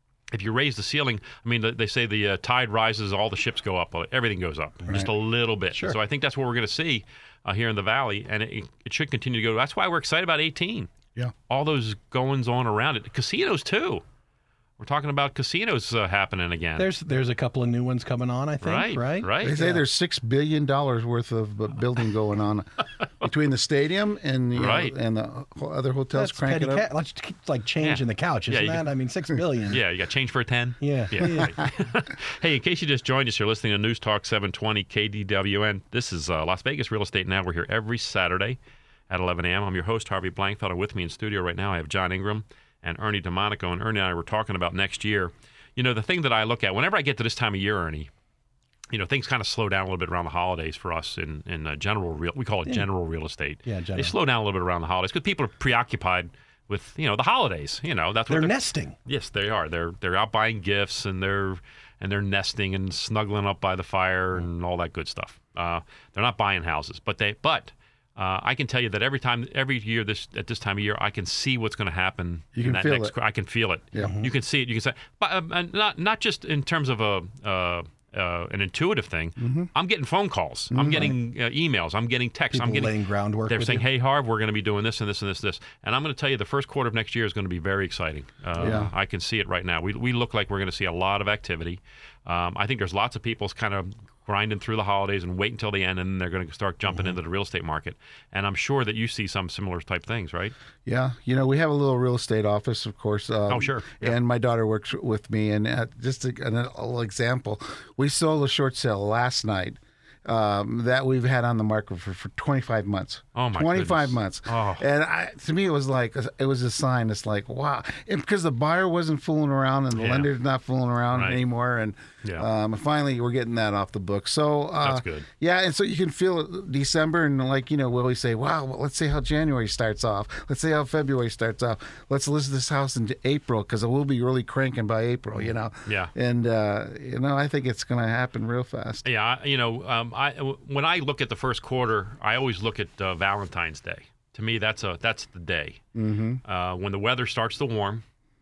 if you raise the ceiling, I mean, th- they say the uh, tide rises, all the ships go up, uh, everything goes up just a little bit. So I think that's what we're going to see uh, here in the valley, and it, it should continue to go. That's why we're excited about 18. Yeah. All those goings on around it, casinos too. We're We're talking about casinos uh, happening again. There's there's a couple of new ones coming on, I think. right, Right, right, They say there's six billion dollars worth of uh, building going on between the stadium and you know, Right. and the ho- other hotels That's petty cranking up. cat. Let's keep, like changing Yeah. the couch, Yeah, isn't you that? can- I mean, six billion. Yeah, you got change for a 10? Yeah. Yeah. right. hey, in case you just joined us, you're listening to News Talk 720 KDWN. This is uh, Las Vegas Real Estate Now. We're here every Saturday at 11 a.m. I'm your host, Harvey Blankfeld. And With me in studio right now, I have John Ingram and Ernie DeMonico. And Ernie and I were talking about next year. You know, the thing that I look at whenever I get to this time of year, Ernie, you know, things kind of slow down a little bit around the holidays for us in, in uh, general real. We call it general real estate. Yeah, They general. slow down a little bit around the holidays because people are preoccupied with, you know, the holidays. You know, that's what They're nesting. Yes, they are. They're they're out buying gifts and they're and they're nesting and snuggling up by the fire and all that good stuff. Uh, they're not buying houses, but they but uh, I can tell you that every time every year this at this time of year I can see what's going to happen. You in can that feel next, it. Mm-hmm. cr- I can feel it. Yeah. you can see it. You can say, but um, and not not just in terms of a. Uh, uh, an intuitive thing. Mm-hmm. I'm getting phone calls. I'm getting uh, emails. I'm getting texts. I'm People getting laying groundwork They're with saying, you. "Hey, Harv, we're going to be doing this and this and this, this." And I'm going to tell you, the first quarter of next year is going to be very exciting. Uh, Yeah. I can see it right now. We, we look like we're going to see a lot of activity. Um, I think there's lots of people's kind of grinding through the holidays and wait until the end, and then they're going to start jumping into the real estate market. And I'm sure that you see some similar type things, right? Yeah, you know, we have a little real estate office, of course. Um, Oh, sure. Yeah. And my daughter works with me. And uh, just a, an a little example, we sold a short sale last night um, that we've had on the market for, for 25 months. Oh, my 25 goodness. months. Oh. And I, to me, it was like, it was a sign. It's like, wow. And because the buyer wasn't fooling around and the Yeah. lender's not fooling around Right. anymore. And Yeah. um, finally, we're getting that off the book. So uh, That's good. yeah, and so you can feel it December, and like you know, we always say, "Wow, well, let's see how January starts off. Let's see how February starts off. Let's list this house in April because it will be really cranking by April." You know. Yeah. And uh, you know, I think it's going to happen real fast. Yeah, I- you know, um, I w- when I look at the first quarter, I always look at uh, Valentine's Day. To me, that's a that's the day mm-hmm. uh, when the weather starts to warm,